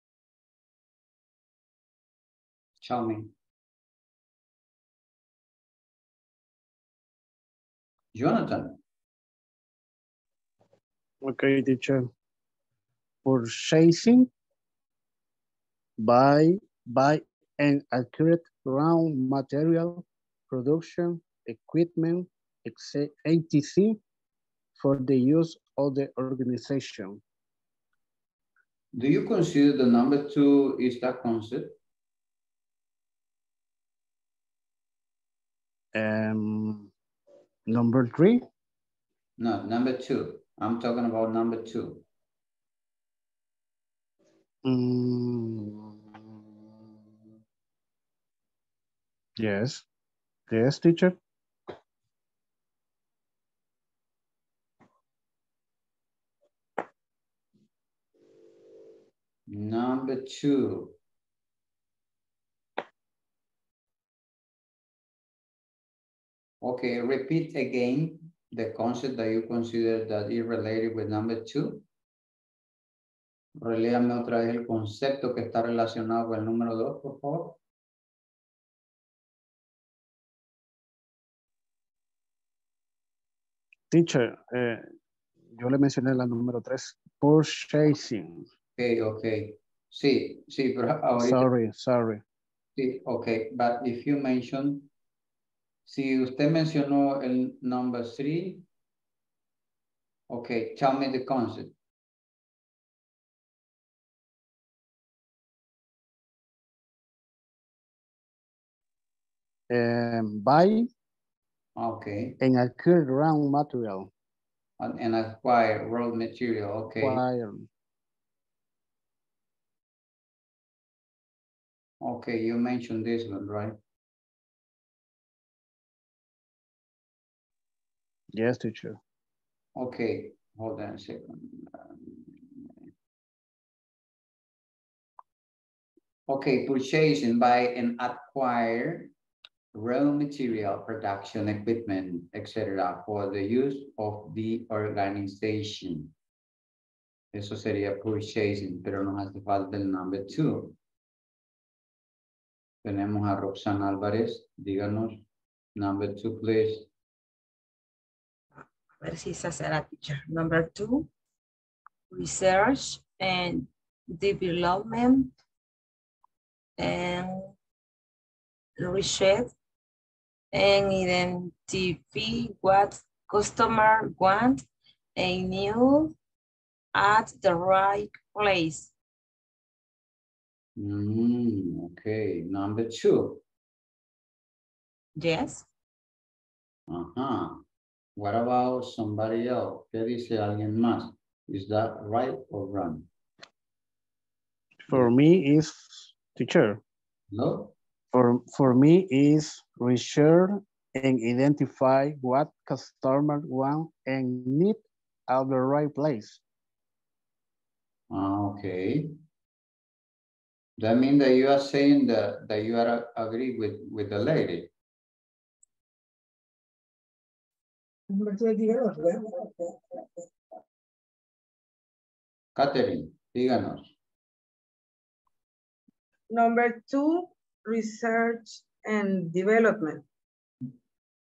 Tell me. Jonathan. Okay, teacher. Purchasing by by an accurate round material, production, equipment, etc. for the use of the organization. Do you consider the number two is that concept? Um, number three, No, number two. I'm talking about number two. mm, yes, yes, teacher. Number two. Okay, repeat again the concept that you consider that is related with number two. Reléame otra vez el concepto que está relacionado con el número dos, por favor. Teacher, eh, yo le mencioné la número tres, purchasing. Ok, ok. Sí, sí, pero ahorita. Sorry, sorry. Sí, okay, but if you mention, si usted mencionó el number three, okay, tell me the concept. Um, buy Ah, okay. And acquired raw material. And, and acquire raw material, okay. Acquire. Okay, you mentioned this one, right? Yes, teacher. Okay, hold on a second. Okay, purchasing by and acquire raw material, production equipment, etc. for the use of the organization. Eso sería purchasing, pero nos hace falta el number two. Tenemos a Roxana Álvarez. Díganos, number two, please. A ver si esa será, teacher. Number two, research and development and research and identify what customer want a new at the right place. Mm, okay, number two. Yes. Uh-huh. What about somebody else? ¿Qué dice alguien más? Is that right or wrong? For me is teacher. No? For, for me is research and identify what customer want and need at the right place. Ah, okay. That means that you are saying that, that you are agree with, with the lady. Catherine, díganos. Number two, research and development.